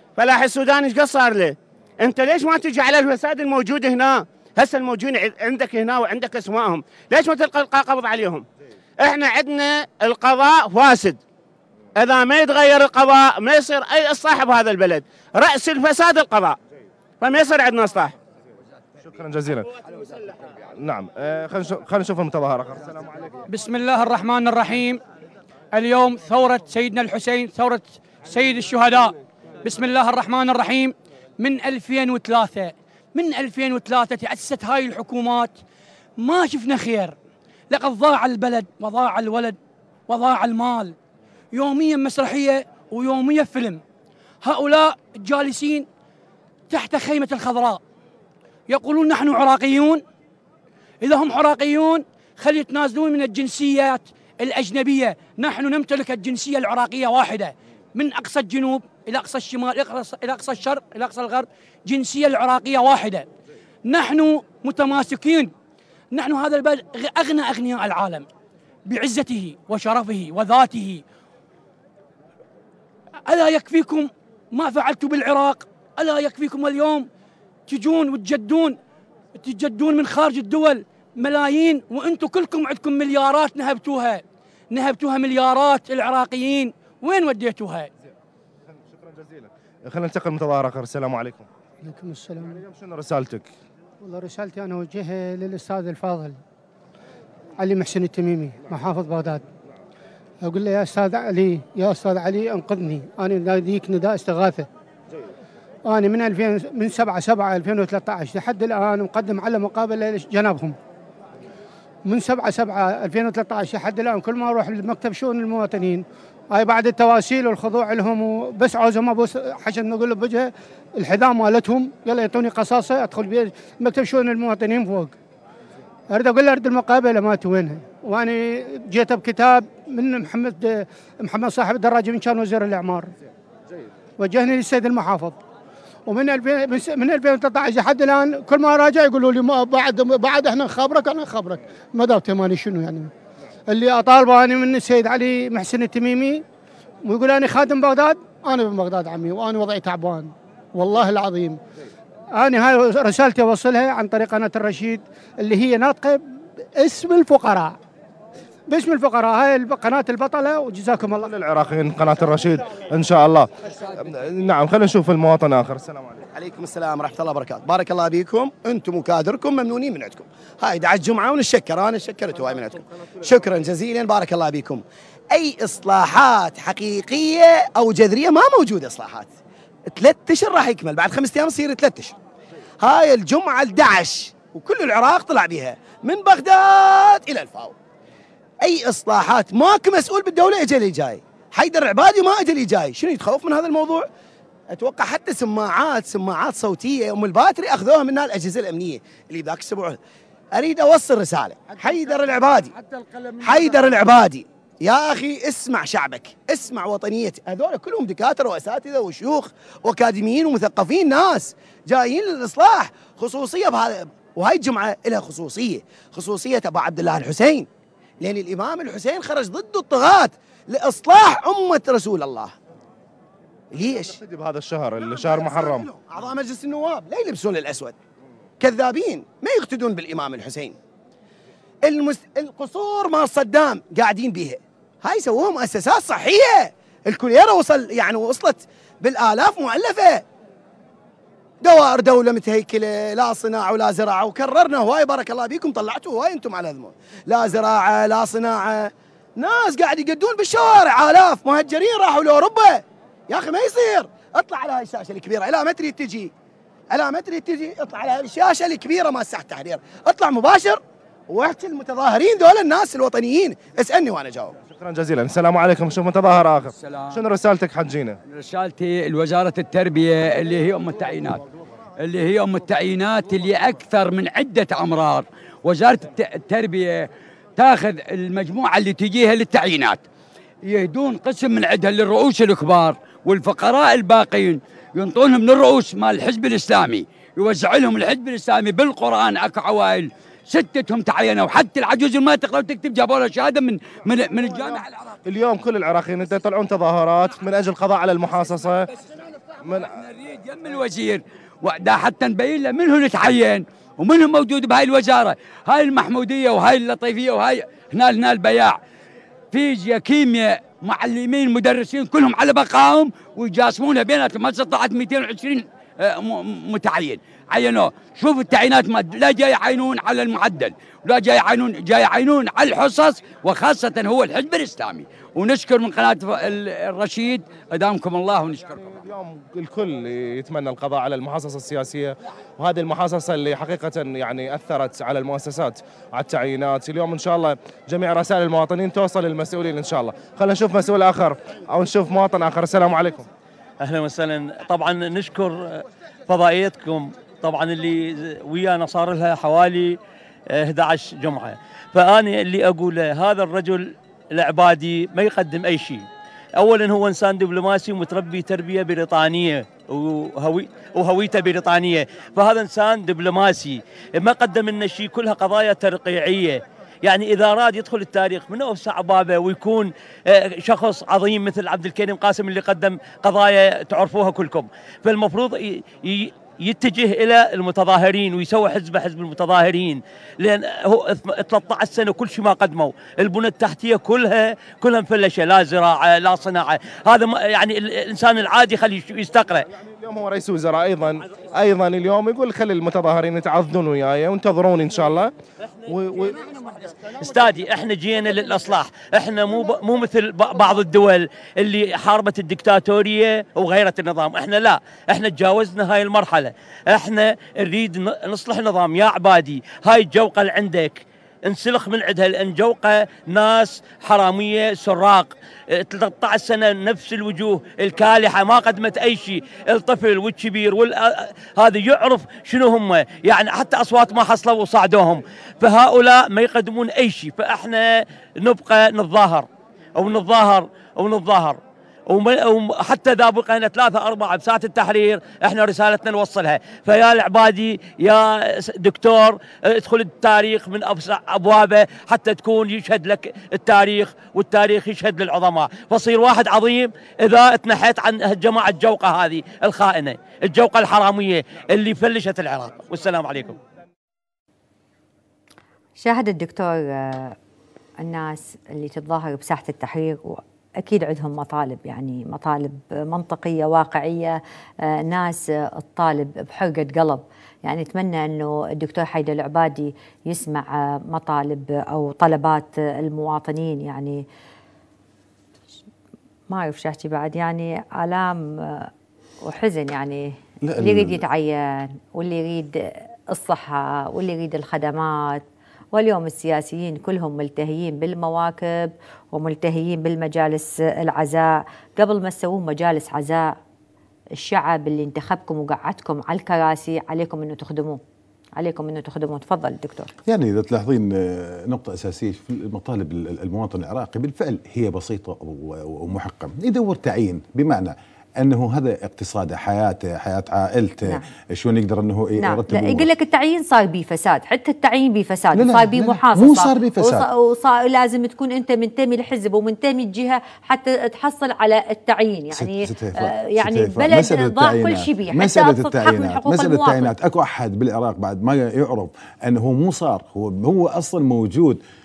فلاح السودان إيش قصر له؟ أنت ليش ما تجي على الفساد الموجود هنا؟ هسه الموجودين عندك هنا وعندك اسمائهم، ليش ما تلقى قبض عليهم؟ إحنا عندنا القضاء فاسد. إذا ما يتغير القضاء ما يصير أي اصلاح بهذا البلد. رأس الفساد القضاء. فما يصير عندنا اصلاح شكرا جزيلا. نعم آه، خلينا نشوف المتظاهرة. السلام عليكم بسم الله الرحمن الرحيم. اليوم ثورة سيدنا الحسين ثورة سيد الشهداء. بسم الله الرحمن الرحيم. من 2003 من 2003 تأسست هاي الحكومات. ما شفنا خير. لقد ضاع البلد وضاع الولد وضاع المال. يوميا مسرحية ويوميا فيلم. هؤلاء جالسين تحت خيمة الخضراء. يقولون نحن عراقيون. إذا هم عراقيون خل يتنازلون من الجنسيات الأجنبية. نحن نمتلك الجنسية العراقية واحدة. من أقصى الجنوب إلى أقصى الشمال إلى أقصى الشرق إلى أقصى الغرب جنسية العراقية واحدة. نحن متماسكين. نحن هذا البلد أغنى أغنياء العالم بعزته وشرفه وذاته. ألا يكفيكم ما فعلتوا بالعراق؟ ألا يكفيكم اليوم تجون وتجدون تجدون من خارج الدول ملايين وأنتم كلكم عندكم مليارات نهبتوها. نهبتوها مليارات العراقيين. وين وديتوها؟ شكرا جزيلا. خلينا ننتقل من تظاهر آخر. السلام عليكم. عليكم السلام. اليوم شنو رسالتك؟ والله رسالتي أنا أوجهها للأستاذ الفاضل علي محسن التميمي محافظ بغداد. أقول له يا أستاذ علي يا أستاذ علي أنقذني أنا ناديك نداء استغاثة. أنا من 2000 من 7 7 2013 لحد الآن مقدم على مقابلة جنابهم من 7 7 2013 لحد الآن كل ما أروح لمكتب شؤون المواطنين هاي بعد التواسيل والخضوع لهم وبس عاوزهم ابوس حسن نقول بوجهه الحذاء مالتهم يلا يعطوني قصاصة أدخل بيه مكتب شؤون المواطنين فوق. أريد أقول له أريد المقابلة مالته وينها وأنا جيت بكتاب من محمد محمد صاحب الدراجه من كان وزير الإعمار. وجهني للسيد المحافظ. ومن 2000 من 2013 لحد الآن كل ما راجع يقولوا لي ما بعد بعد إحنا نخبرك أنا نخبرك ما دام ماني شنو يعني؟ اللي أطالبه أنا من السيد علي محسن التميمي ويقول أنا خادم بغداد؟ أنا من بغداد عمي وأنا وضعي تعبان. والله العظيم. أنا هاي رسالتي أوصلها عن طريق قناة الرشيد اللي هي ناطقة باسم الفقراء. باسم الفقراء. هاي قناة البطلة وجزاكم الله. كل العراقيين قناة الرشيد إن شاء الله. نعم خلينا نشوف المواطن آخر. السلام عليكم. عليكم السلام ورحمة الله وبركاته. بارك الله بكم أنتم وكادركم ممنونين من عندكم. هاي دعاء الجمعة ونشكر. أنا شكرت هاي من عندكم. شكرا جزيلا. بارك الله بكم أي إصلاحات حقيقية أو جذرية؟ ما موجودة إصلاحات. ثلاث أشهر راح يكمل. بعد خمسة أيام يصير ثلاث أشهر. هاي الجمعة 11 وكل العراق طلع بها. من بغداد إلى الفاو. أي إصلاحات ماكو مسؤول بالدولة اجى اللي جاي. حيدر العبادي ما اجى اللي جاي. شنو يتخوف من هذا الموضوع؟ أتوقع حتى سماعات سماعات صوتية أم الباتري أخذوها من الأجهزة الأمنية اللي ذاك الأسبوع أريد أوصل رسالة. حيدر العبادي. حيدر العبادي. يا أخي اسمع شعبك. اسمع وطنيتي هذول كلهم دكاترة وأساتذة وشيوخ وأكاديميين ومثقفين ناس جايين للإصلاح خصوصية بهذا وهاي الجمعه لها خصوصية. خصوصية أبو عبد الله الحسين. لأن الإمام الحسين خرج ضد الطغاة لإصلاح أمة رسول الله. ليش؟ بهذا الشهر الشهر محرم. أعضاء مجلس النواب لا يلبسون الأسود. كذابين ما يقتدون بالإمام الحسين. المس... القصور مال صدام قاعدين بيها. هاي سووها مؤسسات صحية. الكوليرا وصل يعني وصلت بالآلاف مؤلفة. دوائر دولة متهيكلة لا صناعة ولا زراعة وكررنا هواي بارك الله بيكم طلعتوا هواي أنتم على ذمه لا زراعة لا صناعة. ناس قاعد يقدون بالشوارع آلاف مهجرين راحوا لأوروبا. يا أخي ما يصير. اطلع على هاي الشاشة الكبيرة. لا ما تريد تجي. لا ما تريد تجي. اطلع على هاي الشاشة الكبيرة مال ساحة التحرير اطلع مباشر. واحكي المتظاهرين دول الناس الوطنيين. اسألني وأنا جاوب شكرا جزيلا. السلام عليكم. شوف متظاهر آخر. السلام. شنو رسالتك حق جينا رسالتي لوزارة التربية اللي هي أم التعيينات. اللي هي أم التعيينات اللي أكثر من عدة أمرار. وزارة الت- التربية تاخذ المجموعة اللي تجيها للتعيينات. يهدون قسم من عندها للرؤوس الكبار والفقراء الباقين. ينطونهم للرؤوس مال الحزب الإسلامي. يوزع لهم الحزب الإسلامي بالقرآن. أكو عوائل ستتهم تعينوا حتى العجوز اللي ما تقرا وتكتب جابوا لها شهادة من من من الجامعة العراقيه اليوم كل العراقيين يطلعون تظاهرات من أجل القضاء على المحاصصة. من نريد يم الوزير. ودا حتى نبين له من هو اللي تعين ومن هو موجود بهاي الوزارة. هاي المحمودية وهاي اللطيفية وهاي هنا هنا البياع. فيزياء كيمياء معلمين مدرسين كلهم على بقائهم ويجاسمونها بيناتهم هسه طلعت 220 آه، متعين. عينوه شوف التعيينات ما لا جاي يعينون على المعدل ولا جاي يعينون جاي يعينون على الحصص وخاصة هو الحزب الإسلامي. ونشكر من قناة ال- الرشيد أدامكم الله ونشكركم. اليوم الكل يتمنى القضاء على المحاصصة السياسية وهذه المحاصصة اللي حقيقة يعني أثرت على المؤسسات على التعيينات. اليوم إن شاء الله جميع رسائل المواطنين توصل للمسؤولين إن شاء الله. خلينا نشوف مسؤول آخر أو نشوف مواطن آخر. السلام عليكم. أهلا وسهلا. طبعا نشكر فضائيتكم طبعا اللي ويانا صار لها حوالي آه، 11 جمعة. فاني اللي اقوله هذا الرجل العبادي ما يقدم أي شيء. اولا هو إنسان دبلوماسي ومتربي تربية بريطانية وهوي وهويته بريطانية. فهذا إنسان دبلوماسي. ما قدم لنا شيء كلها قضايا ترقيعية. يعني إذا أراد يدخل التاريخ من اوسع بابه ويكون آه، شخص عظيم مثل عبد الكريم قاسم اللي قدم قضايا تعرفوها كلكم. فالمفروض يتجه إلى المتظاهرين ويسوي حزبه حزب المتظاهرين. لأن هو 13 سنة كل شيء ما قدموا. البنى التحتية كلها كلها مفلشه لا زراعة لا صناعة. هذا يعني ال- الإنسان العادي خليه يستقرأ. اليوم هو رئيس وزراء أيضا. أيضا اليوم يقول خلي المتظاهرين يتعظون وياي وانتظروني إن شاء الله. و... و... استاذي إحنا جينا للإصلاح. إحنا مو ب... مو مثل ب- بعض الدول اللي حاربت الدكتاتورية وغيرت النظام. إحنا لا إحنا تجاوزنا هاي المرحلة. إحنا نريد نصلح نظام. يا عبادي هاي الجوقه اللي عندك. انسلخ من عندها لأن جوقه ناس حرامية سراق. آه، 13 سنة نفس الوجوه الكالحة ما قدمت أي شيء. الطفل والكبير وال آه، هذا يعرف شنو هم. يعني حتى أصوات ما حصلوا وصعدوهم. فهؤلاء ما يقدمون أي شيء. فإحنا نبقى نتظاهر أو نتظاهر أو نتظاهر. وحتى إذا بقينا ثلاثة أربعة بساعة التحرير إحنا رسالتنا نوصلها. فيا العبادي يا دكتور ادخل التاريخ من أبوابه حتى تكون يشهد لك التاريخ والتاريخ يشهد للعظماء. فصير واحد عظيم إذا تنحيت عن الجماعة الجوقة هذه الخائنة الجوقة الحرامية اللي فلشت العراق. والسلام عليكم. شاهد الدكتور آه، الناس اللي تتظاهر بساحة التحرير أكيد عندهم مطالب يعني مطالب منطقية واقعية. آه، ناس تطالب بحرقة قلب. يعني أتمنى أنه الدكتور حيدر العبادي يسمع مطالب أو طلبات المواطنين. يعني ما أعرف شو أحكي بعد. يعني آلام آه، وحزن يعني اللي يريد يتعين واللي يريد الصحة واللي يريد الخدمات. واليوم السياسيين كلهم ملتهيين بالمواكب وملتهيين بالمجالس العزاء. قبل ما تسوون مجالس عزاء الشعب اللي انتخبكم وقعدكم على الكراسي عليكم إنه تخدموه. عليكم إنه تخدموه. تفضل دكتور. يعني إذا تلاحظين آه، نقطة أساسية في مطالب ال- المواطن العراقي بالفعل هي بسيطة و- ومحقة يدور تعيين بمعنى أنه هذا اقتصاده حياته حياة عائلته نعم. شلون يقدر إنه نعم يرتب لا. يقول لك التعيين صار به فساد حتى التعيين به فساد صار به محاصصه مو صار به فساد. وص- وصار لازم تكون أنت منتمي لحزب ومنتمي لجهه حتى تحصل على التعيين يعني ست- ست آه ست يعني. بلد ضاع كل. شيء به من التعيينات المواطن التعيينات أكو أحد بالعراق بعد ما يعرف أنه هو مو صار هو هو أصلا موجود